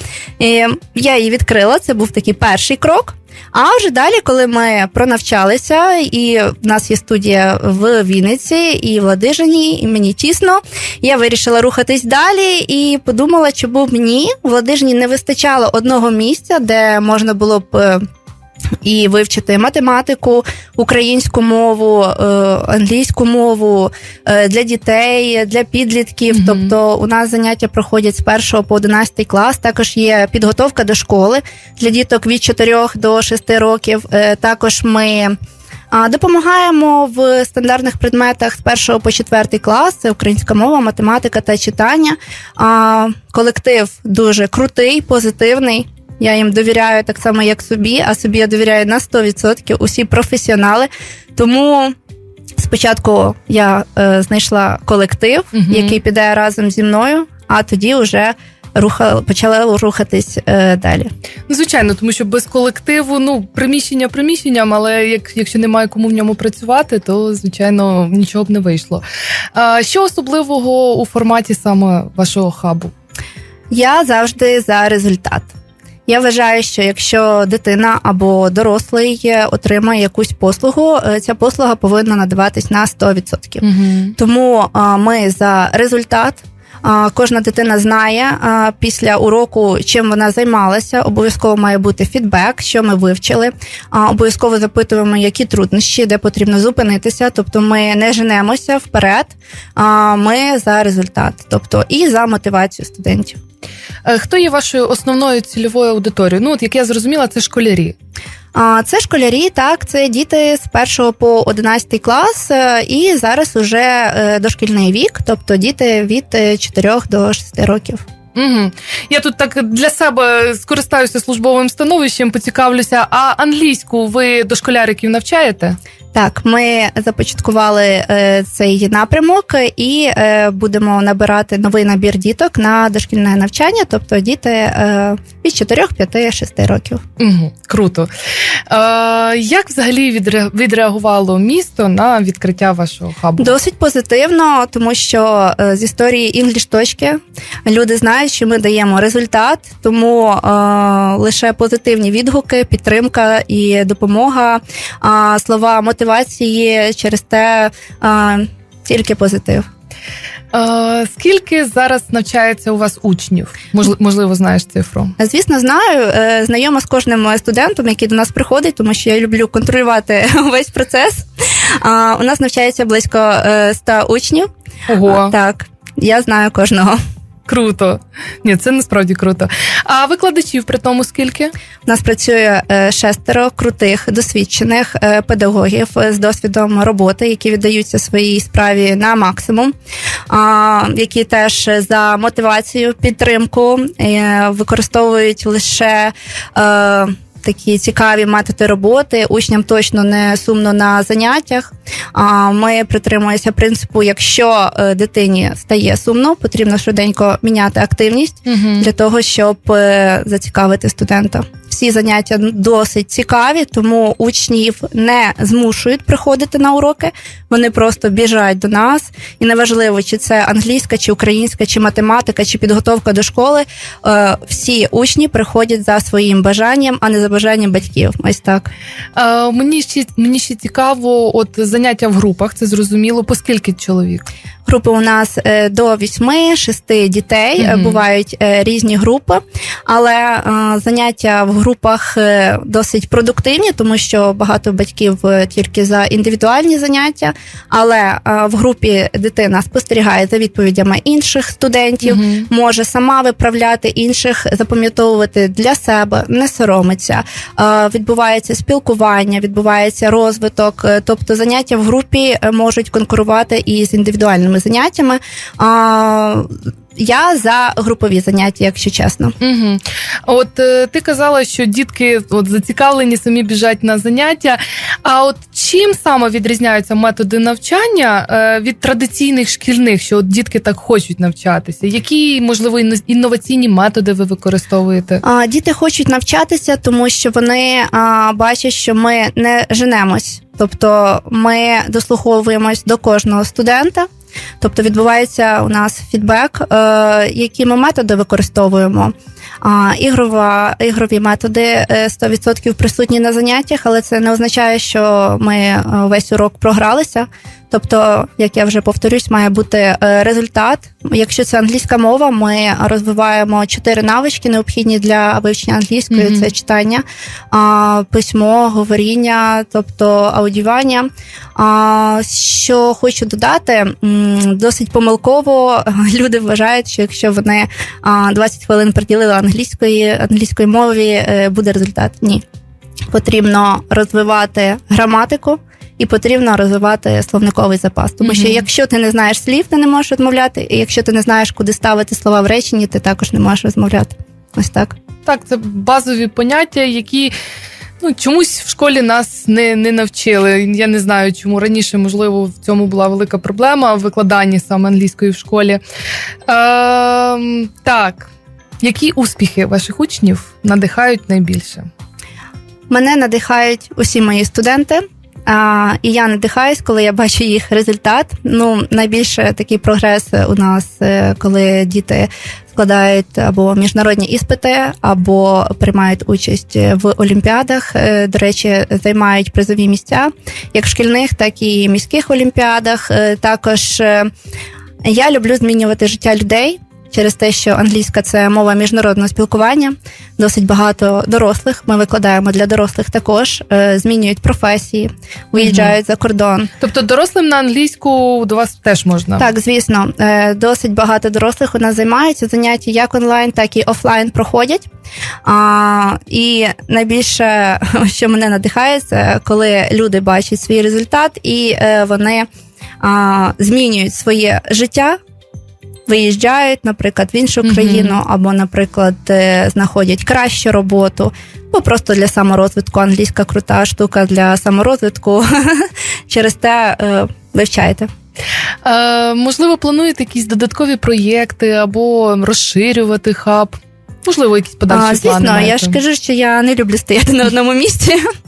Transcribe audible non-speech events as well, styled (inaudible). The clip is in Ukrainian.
І я її відкрила, це був такий перший крок. А вже далі, коли ми пронавчалися, і в нас є студія в Вінниці і в Ладижині, і мені тісно, я вирішила рухатись далі і подумала, чому б ні. В Ладижині не вистачало одного місця, де можна було б. І вивчити математику, українську мову, е, англійську мову е, для дітей, для підлітків. Мгм. Тобто у нас заняття проходять з 1 по 11 клас. Також є підготовка до школи для діток від 4 до 6 років. Е, Також ми допомагаємо в стандартних предметах з 1 по 4 клас. Це українська мова, математика та читання. Колектив дуже крутий, позитивний. Я їм довіряю так само, як собі, а собі я довіряю на 100%. Усі професіонали. Тому спочатку я е, знайшла колектив, Мгм. який піде разом зі мною, а тоді вже руха, почала рухатись е, далі. Ну, звичайно, тому що без колективу, ну, приміщення приміщенням, але як, якщо немає кому в ньому працювати, то звичайно нічого б не вийшло. А, що особливого у форматі саме вашого хабу? Я завжди за результат. Я вважаю, що якщо дитина або дорослий е, отримає якусь послугу, е, ця послуга повинна надаватись на 100%. Угу. Тому ми за результат. Кожна дитина знає після уроку, чим вона займалася. Обов'язково має бути фідбек, що ми вивчили. Обов'язково запитуємо, які труднощі, де потрібно зупинитися. Тобто, ми не женемося вперед. А ми за результат, тобто і за мотивацію студентів. Е, Хто є вашою основною цільовою аудиторією? Ну, от як я зрозуміла, це школярі. Це школярі, так, це діти з 1 по 11 клас, е, і зараз уже е, дошкільний вік, тобто діти від е, 4 до 6 років. Угу. Я тут так для себе скористаюся службовим становищем, поцікавлюся. А англійську ви дошколяриків навчаєте? Так, ми започаткували е, цей напрямок і е, будемо набирати новий набір діток на дошкільне навчання, тобто діти е, від 4, 5, 6 років. Угу. Круто. Е, як взагалі відре- відреагувало місто на відкриття вашого хабу? Досить позитивно, тому що е, з історії інгліш точки люди знають, що ми даємо результат, тому е, лише позитивні відгуки, підтримка і допомога, а слова мотивації через те е, тільки позитив. Е, скільки зараз навчається у вас учнів? Можливо, знаєш цифру? Звісно, знаю, е, знайома з кожним студентом, який до нас приходить, тому що я люблю контролювати (laughs) весь процес. А, У нас навчається близько е, 100 учнів. Ого, А, Так, я знаю кожного. Круто. Ні, це насправді круто. А викладачів при тому скільки? У нас працює е, шестеро крутих досвідчених е, педагогів е, з досвідом роботи, які віддаються своїй справі на максимум, які теж за мотивацію, підтримку використовують лише. Такі цікаві методи роботи, учням точно не сумно на заняттях. А ми притримуємося принципу: якщо е, дитині стає сумно, потрібно швиденько міняти активність Угу. для того, щоб е, зацікавити студента. Всі заняття досить цікаві, тому учнів не змушують приходити на уроки. Вони просто біжать до нас, і неважливо, чи це англійська, чи українська, чи математика, чи підготовка до школи. е, Всі учні приходять за своїм бажанням, а не за бажанням батьків. Ось так. Е, мені ще мені ще цікаво, от заняття в групах, це зрозуміло, по скільки чоловік? Групи у нас е, до 8-6 дітей. Мгм. Бувають різні групи, але заняття в групах е, досить продуктивні, тому що багато батьків е, тільки за індивідуальні заняття. Але е, в групі дитина спостерігає за відповідями інших студентів. Мгм. Може сама виправляти інших, запам'ятовувати для себе, не соромиться. Відбувається спілкування, відбувається розвиток. Тобто заняття в групі можуть конкурувати і з індивідуальними заняттями. Я за групові заняття, якщо чесно. Угу. От е, ти казала, що дітки от зацікавлені самі біжать на заняття. А от чим саме відрізняються методи навчання е, від традиційних шкільних, що от дітки так хочуть навчатися? Які можливо інноваційні методи ви використовуєте? А, Діти хочуть навчатися, тому що вони а, бачать, що ми не женемось. Тобто ми дослуховуємось до кожного студента. Тобто відбувається у нас фідбек, е, які ми методи використовуємо. Ігрова, ігрові методи е, 100% присутні на заняттях, але це не означає, що ми е, весь урок програлися. Тобто, як я вже повторюсь, має бути е, результат. Якщо це англійська мова, ми розвиваємо чотири навички, необхідні для вивчення англійської: Мгм. це читання, письмо, говоріння, тобто аудіювання. Що хочу додати, досить помилково (laughs) люди вважають, що якщо вони а, 20 хвилин приділили англійської англійської мові, е, буде результат. Ні. Потрібно розвивати граматику і потрібно розвивати словниковий запас. Тому що якщо ти не знаєш слів, ти не можеш розмовляти, і якщо ти не знаєш, куди ставити слова в реченні, ти також не можеш розмовляти. Ось так. Так, це базові поняття, які. Ну, чомусь в школі нас не, не навчили. Я не знаю, чому раніше, можливо, в цьому була велика проблема в викладанні саме англійської в школі. Ем, так, які успіхи ваших учнів надихають найбільше? Мене надихають усі мої студенти. А, і я надихаюсь, коли я бачу їх результат. Ну, найбільше такий прогрес у нас, е, коли діти складають або міжнародні іспити, або приймають участь в олімпіадах. Е, До речі, займають призові місця як в шкільних, так і міських олімпіадах. Е, Також я люблю змінювати життя людей. Через те, що англійська це мова міжнародного спілкування, досить багато дорослих. Ми викладаємо для дорослих також, е, змінюють професії, виїжджають за кордон. Тобто дорослим на англійську до вас теж можна. Так, звісно, е, досить багато дорослих у нас займаються. Заняття як онлайн, так і офлайн проходять. А, і найбільше, (laughs) що мене надихає, це коли люди бачать свій результат і е, вони змінюють своє життя. Виїжджають, наприклад, в іншу Мгм. країну, або, наприклад, е, знаходять кращу роботу, або просто для саморозвитку. Англійська крута штука для саморозвитку. (laughs) Через те е, вивчайте. Е, можливо, плануєте якісь додаткові проєкти або розширювати хаб? Можливо, якісь подальші А, плани звісно, маєте? я ж кажу, що я не люблю стояти на одному місці.